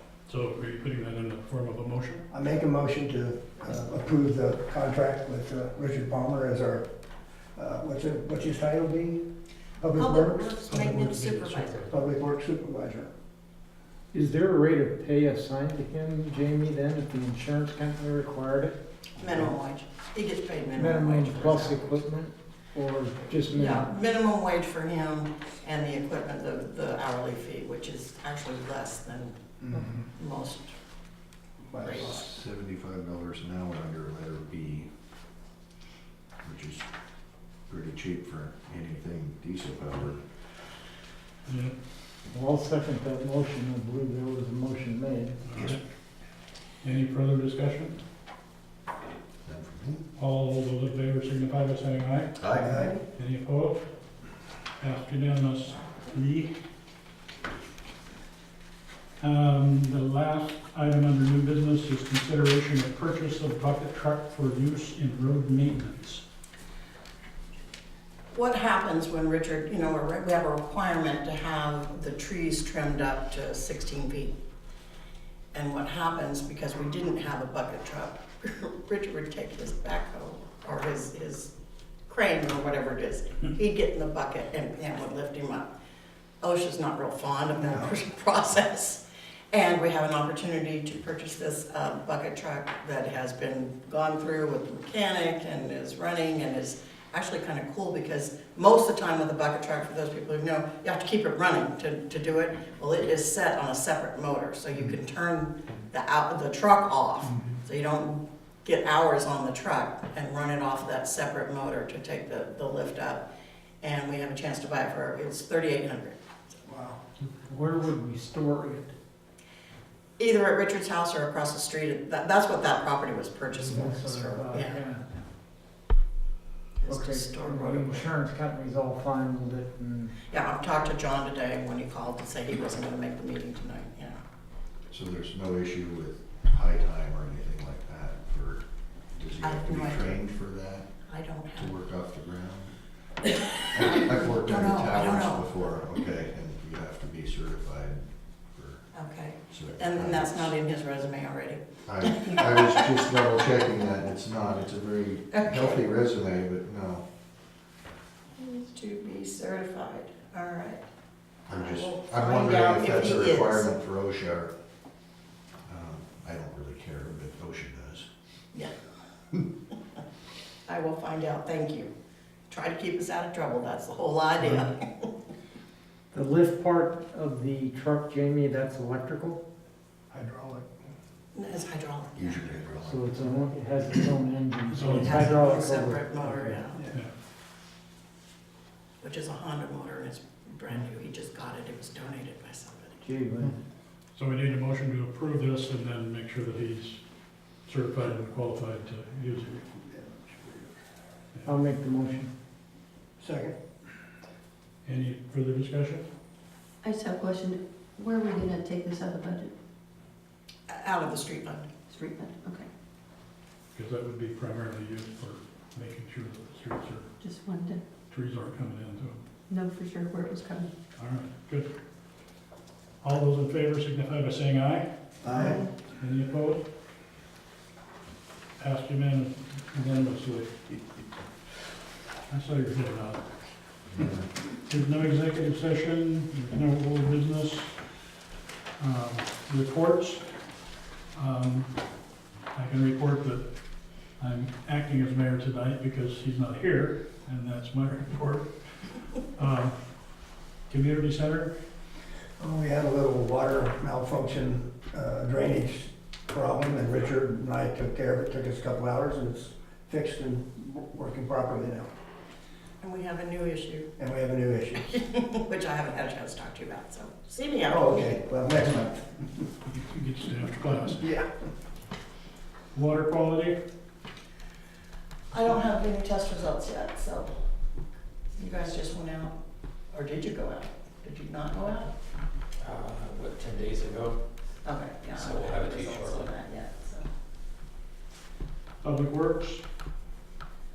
So are you putting that in the form of a motion? I make a motion to uh, approve the contract with uh, Richard Palmer as our, uh, what's it, what's his title be? Public Public Works, Works Maintenance Supervisor. Public Works Supervisor. Is there a rate of pay assigned to him, Jamie, then, if the insurance company required it? Minimum wage. He gets paid minimum wage. Minimum for his plus hours. equipment, or just Yeah, minimum? minimum wage for him and the equipment, the, the hourly fee, which is actually less than most. By the law. Seventy-five dollars an hour under letter B, which is pretty cheap for anything diesel powered. Yeah. Well, I'll second that motion, I believe there was a motion made. All right. Any further discussion? None for me. All those in favor signify by saying aye. Aye. Any opposed? Passed unanimously. Um, the last item under new business is consideration of purchase of bucket truck for use in road maintenance. What happens when Richard, you know, we're- we have a requirement to have the trees trimmed up to sixteen feet? And what happens, because we didn't have a bucket truck, Richard would take his backhoe or his, his crane or whatever it is. He'd get in the bucket and Pam would lift him up. OSHA's not real fond of that process. And we have an opportunity to purchase this uh, bucket truck that has been gone through with the mechanic and is running and is actually kind of cool because most of the time with a bucket truck, for those people who know, you have to keep it running to, to do it. Well, it is set on a separate motor, so you can turn the out, the truck off, so you don't get hours on the truck and run it off that separate motor to take the, the lift up. And we have a chance to buy it for, it's thirty-eight hundred. Wow. Where would we store it? Either at Richard's house or across the street, that, that's what that property was purchased for, That's is what I for- thought, yeah. is to Okay, store well, right the away. insurance company's all fine with it, and Yeah, I've talked to John today when he called to say he wasn't gonna make the meeting tonight, yeah. So there's no issue with high time or anything like that for, does he I have to be have no idea. trained for that, I don't have. to work off the ground? I- I've worked Don't under know, I don't know. towers before, okay, and you have to be certified for Okay, certain. and and that's not in his resume already. I, I was just double checking that, it's not, it's a very Okay. healthy resume, but no, To be certified, all right. I'm just, I will I'm find wondering out if if that's a he is. requirement for OSHA. or- um, I don't really care, but OSHA does. I will find out, thank you. Try to keep us out of trouble, that's the whole idea. the lift part of the truck, Jamie, that's electrical, Hydraulic. It's hydraulic. Usually they so it's own, it has its own engine, So so It it's has a little hydraulic. over- separate motor, okay. yeah, Yeah. which is a Honda motor and it's brand new, he just got it, it was donated by somebody. Gee, well, So we need a motion to approve this and then make sure that he's certified and qualified to use it. I'll make the motion. Second. Any further discussion? I just have a question. Where are we gonna take this out of the budget? O- Out of the street fund. Street fund, okay. Because that would be primarily used for making sure that the streets are, Just wanted trees aren't coming into them. to know for sure where it was coming. All right, good. All those in favor signify by saying aye. Aye. Any opposed? Passed unanim- unanimously. I saw your head nod. were wrong. There's no executive session, there's no old business. Um, Reports. Um, I can report that I'm acting as mayor tonight because he's not here, and that's my report. Um, Community center, Well, Oh, We had a little water malfunction uh, drainage problem, and Richard and I took care of it, took us a couple hours, and it's fixed and w- working properly now. And we have a new issue, And we have a new issue. which I haven't had a chance to talk to you about, so see me out. Oh, okay, well, next month. you get staffed class. Yeah. Water quality, I don't have any test results yet, so you guys just went out, or did you go out? Did you not go out? uh, what, ten days ago? Okay, yeah. I So don't we'll have it to you results on shortly. that yet, so. public works.